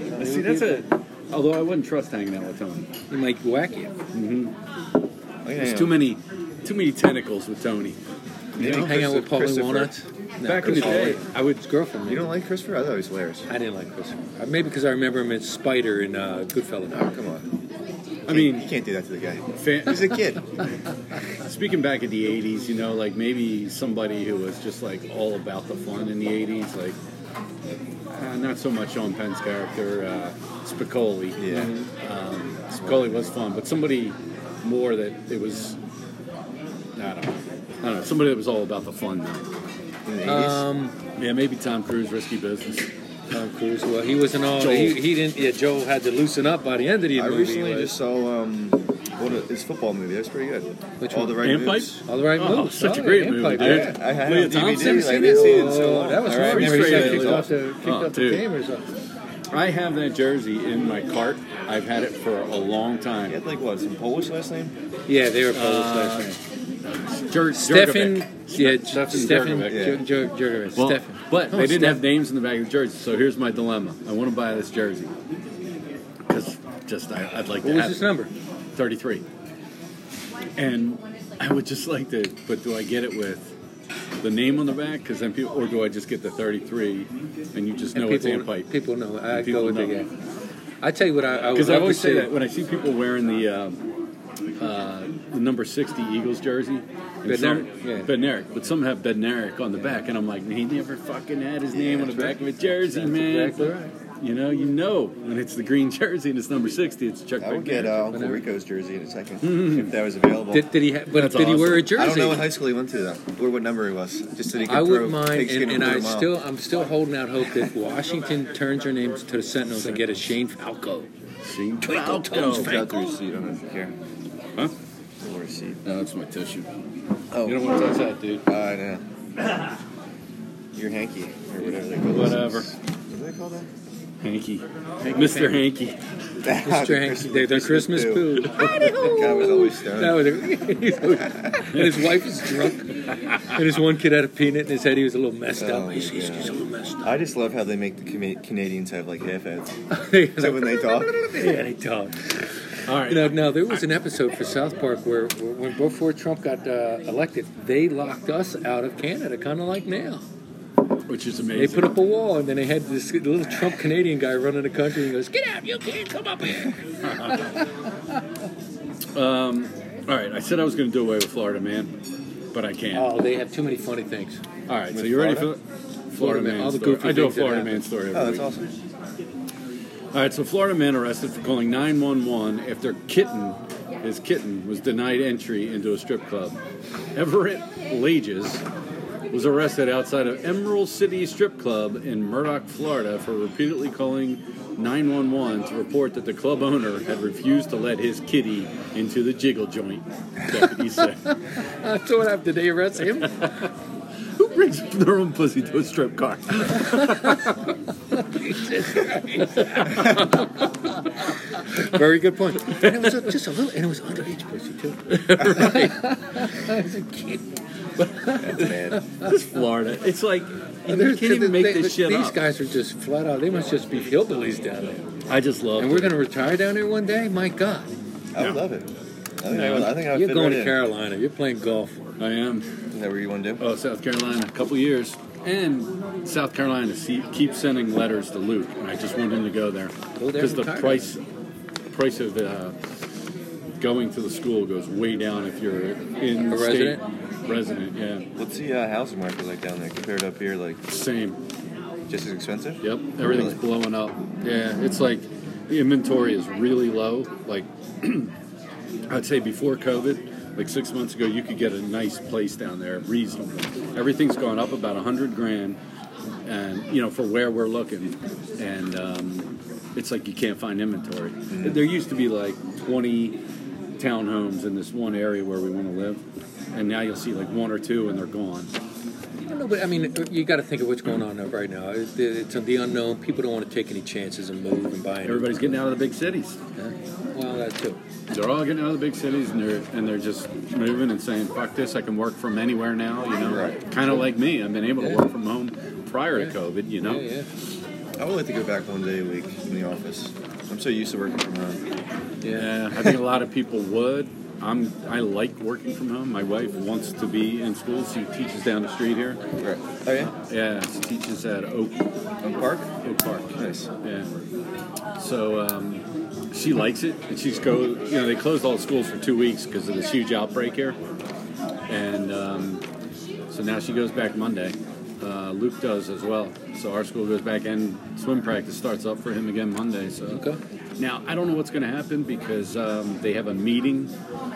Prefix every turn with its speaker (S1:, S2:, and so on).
S1: See,
S2: would
S1: that's
S2: be
S1: a. Although I wouldn't trust hanging out with Tony.
S2: He might whack you.
S1: There's too many, too many tentacles with Tony.
S3: You
S2: Maybe
S3: know,
S2: hang out with Paulie
S3: Christopher-
S2: Walnuts. No,
S1: Back in the
S2: Christopher
S1: day,
S2: Walken.
S1: I would.
S2: His girlfriend.
S3: You don't like Christopher? I thought he was hilarious.
S2: I didn't like Christopher. Uh, Maybe because I remember him as Spider in uh, Goodfellas.
S3: Oh, come on.
S1: I
S3: you
S1: mean,
S3: can't do that to the guy.
S1: fa-
S3: He's a kid.
S1: Speaking back of the 80s, you know, like maybe somebody who was just like all about the fun in the 80s, like uh, not so much Sean Penn's character, uh, Spicoli.
S3: Yeah.
S1: Um, Spicoli was fun, but somebody more that it was, I don't know. I don't know, somebody that was all about the fun. Though.
S3: In the 80s.
S2: Um,
S1: Yeah, maybe Tom Cruise, Risky Business.
S2: Tom Cruise. Well, he wasn't all.
S1: Joel.
S2: He, he didn't. Yeah, Joel had to loosen up by the end of the
S3: I
S2: movie.
S3: recently
S2: like,
S3: just saw um, what a, his football movie. That's pretty good.
S2: Which
S3: All
S2: one?
S3: the right
S1: Ant
S3: moves.
S2: all the right
S1: Oh,
S2: moves.
S1: such a
S2: Oh,
S1: great
S2: yeah,
S1: movie,
S2: Impact.
S1: dude.
S3: Yeah, I had
S1: Leah
S3: it on DVD.
S1: Thompson?
S3: Like, I haven't seen it in so
S2: Oh,
S3: long.
S2: that was
S3: All right,
S2: hard.
S1: Remember
S2: Remember he
S1: he
S2: said
S1: said
S2: kicked
S1: it was
S2: off the, kicked
S1: Oh,
S2: off the
S1: dude.
S2: game or something.
S1: I have that jersey in my cart. I've had it for a long
S3: He
S1: time.
S3: had like what? Some Polish last name?
S2: Yeah, they were Polish
S1: Uh,
S2: last night.
S1: Jer-
S2: Stefan,
S1: Jerkovic.
S2: yeah,
S1: Stefan
S2: Stefan
S1: Jerkovic.
S3: Yeah.
S2: Jer- Jerkovic.
S1: Well,
S2: Stefan.
S1: But
S2: Oh,
S1: they didn't
S2: Stefan.
S1: have names in the back of the jersey, so here's my dilemma. I want to buy this jersey because just I, I'd like
S2: What
S1: to
S2: was
S1: have
S2: his
S1: it.
S2: number?
S1: 33. And I would just like to, but do I get it with the name on the back? Because then people, or do I just get the 33 and you just know it's
S2: people,
S1: Ampipe?
S2: people know. I
S1: People
S2: go with the
S1: know.
S2: guy. I tell you what, I, I would
S1: Because I
S2: love to
S1: always
S2: see.
S1: say that when I see people wearing the um, uh, the number 60 Eagles jersey. And
S2: Bednarik,
S1: some-
S2: yeah.
S1: Bednarik, but some have Bednarik on the back, and I'm like, he never fucking had his name on the
S2: that's
S1: back of a jersey,
S2: That's
S1: man.
S2: exactly right.
S1: You know, you know when it's the green jersey and it's number 60, it's Chuck
S3: I would get
S1: Bednarik.
S3: uh, Uncle Rico's jersey in a 2nd if that was available.
S2: Hmm. Did, did he? Ha- but
S1: That's
S2: did he wear a
S3: I don't
S2: jersey?
S3: know what high school he went to though, or what number he was. Just that he could
S2: I
S3: throw
S2: wouldn't mind,
S3: pigskin
S2: and, and
S3: put
S2: I
S3: them up.
S2: still, I'm still holding out hope that Washington turns her name to the Sentinels and get a Shane Falco.
S1: Shane
S4: Twinkle
S1: Falco.
S4: Toes
S3: It's out through his seat. I don't know if you care.
S1: Huh?
S3: It's over his seat.
S1: No, that's my tissue.
S3: Oh,
S1: You don't want to touch that, dude.
S3: I know. Your hanky or whatever they call those
S1: Whatever.
S3: things. What do they call that?
S1: Hanky. Mr. Hanky.
S2: Mr. Hanky, they're the Christmas poo.
S3: That guy was always stoned.
S2: That was and his wife is drunk, and his one kid had a peanut in his head. He was a little messed
S3: Oh,
S2: up. He's, he's,
S3: yeah.
S2: he's a little messed up.
S3: I just love how they make the Cana- Canadians have like half heads.
S2: He was
S3: So when they
S2: like,
S3: talk,
S2: yeah, they talk.
S1: All right.
S2: You know, no, there was an episode for South Park where, where when before Trump got uh, elected, they locked us out of Canada, kind of like now.
S1: which is
S2: They
S1: amazing.
S2: put up a wall, and then they had this little Trump Canadian guy running the country, and he goes, "Get out! You can't come up here."
S1: All right, I said I was going to do away with Florida Man, but I can't.
S2: Oh, they have too many funny things.
S1: All right, so
S3: With
S1: you ready for
S3: Florida?
S1: Florida,
S2: Florida Man,
S1: Man?
S2: all the
S1: story.
S2: goofy
S1: I do a
S2: things that
S1: Florida
S2: happen.
S1: Man story. Every
S3: oh,
S1: week.
S3: that's awesome.
S1: All right, so Florida man arrested for calling 911 after kitten, his kitten, was denied entry into a strip club. Everett Lages was arrested outside of Emerald City Strip Club in Murdoch, Florida, for repeatedly calling 911 to report that the club owner had refused to let his kitty into the jiggle joint. Deputies said.
S2: That's what happened. Did they arrest him?
S1: Who brings their own pussy to a strip car?
S2: Very good point. And it was a, just a little, and it was underage pussy too. right. As a kid.
S3: That's bad.
S1: It's Florida. It's like you can't
S2: They-
S1: even make
S2: they-
S1: this shit
S2: These
S1: up.
S2: guys are just flat out. They must just be hillbillies down there.
S1: I just love.
S2: And we're
S1: it.
S2: going to retire down there one day. My God,
S3: I would love it. I think I would, I think I would
S2: you're
S3: fit
S2: going
S3: right
S2: to Carolina. You're playing golf.
S1: I am.
S3: in. Is that where you want to do?
S1: Oh, South Carolina. A couple years. And South Carolina see, keeps sending letters to Luke, and I just want him to go there
S2: Go there
S1: because the
S2: and retire.
S1: price price of uh, going to the school goes way down if you're in
S2: A
S1: state resident. Yeah,
S3: What's the uh, housing market like down there compared up here? Like
S1: same.
S3: just as expensive?
S1: Yep, everything's
S3: Really?
S1: blowing up. Yeah, it's like the inventory is really low. Like I'd say before COVID, like six months ago, you could get a nice place down there, reasonable. Everything's gone up about a hundred grand, and you know for where we're looking, and um, it's like you can't find inventory. There used to be like twenty townhomes in this one area where we want to live, and now you'll see like one or two, and they're gone.
S2: I don't know, but I mean, you got to think of what's going on right now. It's, it's the unknown. People don't want to take any chances and move and buy. anything.
S1: Everybody's getting out of the big cities.
S2: Well, that too.
S1: They're all getting out of the big cities and they're and they're just moving and saying, "Fuck this! I can work from anywhere now." You know,
S3: Right.
S1: kind of like me. I've been able to
S2: Yeah.
S1: work from home prior
S2: Yeah.
S1: to COVID. You know,
S2: Yeah, yeah,
S3: I would like to go back one day a week in the office. I'm so used to working from home.
S2: yeah.
S1: Yeah, Uh, I think a lot of people would. I'm I like working from home. My wife wants to be in school. She teaches down the street here.
S3: Right. Oh yeah.
S1: Yeah, she teaches at Oak
S3: On Park.
S1: Oak Park.
S3: Nice.
S1: Yeah. So um, she likes it, and she's go. You know, they closed all the schools for two weeks because of this huge outbreak here, and um, so now she goes back Monday. Uh, Luke does as well. So our school goes back, and swim practice starts up for him again Monday. So
S2: Okay.
S1: now I don't know what's going to happen because um, they have a meeting.